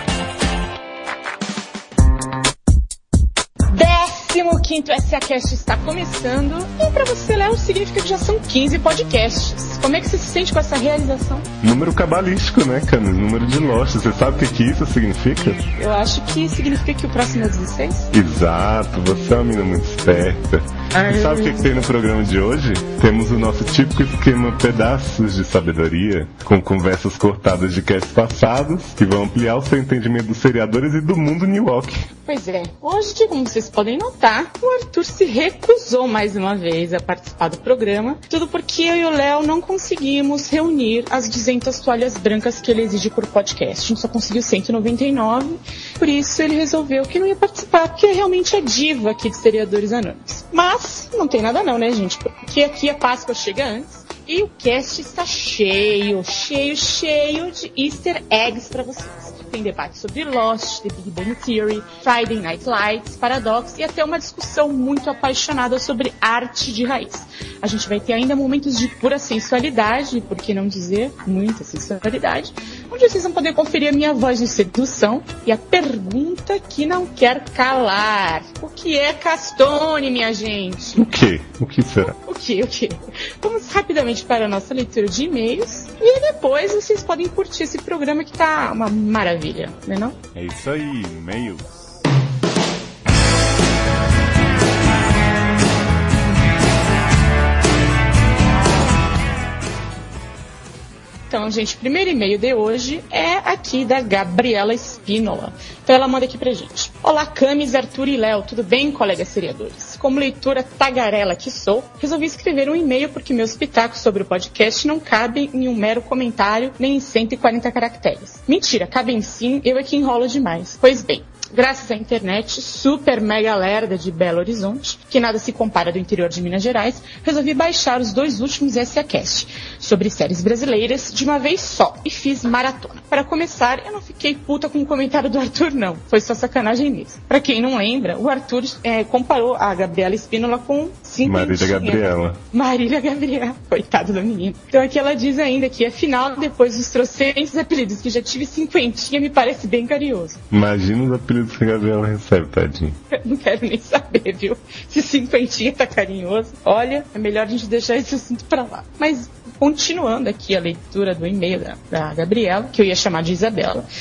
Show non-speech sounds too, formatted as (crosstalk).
o 15 SACast está começando. E para você, Léo, significa que já são 15 podcasts. Como é que você se sente com essa realização? Número cabalístico, né, Camis? Número de lojas. Você sabe o que, que isso significa? Eu acho que significa que o próximo é o 16. Exato, você é uma menina muito esperta. E sabe o que, que tem no programa de hoje? Temos o nosso típico esquema Pedaços de Sabedoria, com conversas cortadas de casts passados, que vão ampliar o seu entendimento dos seriadores e do mundo New York. Pois é, hoje, como vocês podem notar, o Arthur se recusou mais uma vez a participar do programa, tudo porque eu e o Léo não conseguimos reunir as 200 toalhas brancas que ele exige por podcast. A gente só conseguiu 199, por isso ele resolveu que não ia participar, porque é realmente a diva aqui de Seriadores Anônimos. Mas não tem nada não, né, gente? Porque aqui a Páscoa chega antes. E o cast está cheio, cheio, cheio de easter eggs para vocês. Tem debate sobre Lost, The Big Bang Theory, Friday Night Lights, Paradox e até uma discussão muito apaixonada sobre arte de raiz. A gente vai ter ainda momentos de pura sensualidade, por que não dizer muita sensualidade, onde vocês vão poder conferir a minha voz de sedução e a pergunta que não quer calar. O que é Castone, minha gente? O que? O que será? O que, o que? Vamos rapidamente para a nossa leitura de e-mails e aí depois vocês podem curtir esse programa que tá uma maravilha, né não? É isso aí, e-mails. Então, gente, o primeiro e-mail de hoje é aqui da Gabriela Espínola. Então ela manda aqui pra gente. Olá, Camis, Arthur e Léo, tudo bem, colegas seriadores? Como leitora tagarela que sou, resolvi escrever um e-mail porque meus pitacos sobre o podcast não cabem em um mero comentário nem em 140 caracteres. Mentira, cabem sim, eu é que enrolo demais. Pois bem, graças à internet super mega lerda de Belo Horizonte, que nada se compara do interior de Minas Gerais, resolvi baixar os dois últimos SACast sobre séries brasileiras de uma vez só e fiz maratona. Para começar, eu não fiquei puta com o comentário do Arthur, não. Foi só sacanagem mesmo. Para quem não lembra, o Arthur eh, comparou a Gabriela Espínola com cinco Marília Gabriela. Marília (laughs) Gabriela, coitado do menino. Então aqui ela diz ainda que, afinal, depois dos trocentos apelidos que já tive cinquentinha, me parece bem carinhoso. Imagina os apelidos que a Gabriela recebe, tadinho. (laughs) Não quero nem saber, viu? Se cinquentinha tá carinhoso. Olha, é melhor a gente deixar esse assunto pra lá. Mas continuando aqui a leitura do e-mail da, da Gabriela, que eu ia chamar de Isabela.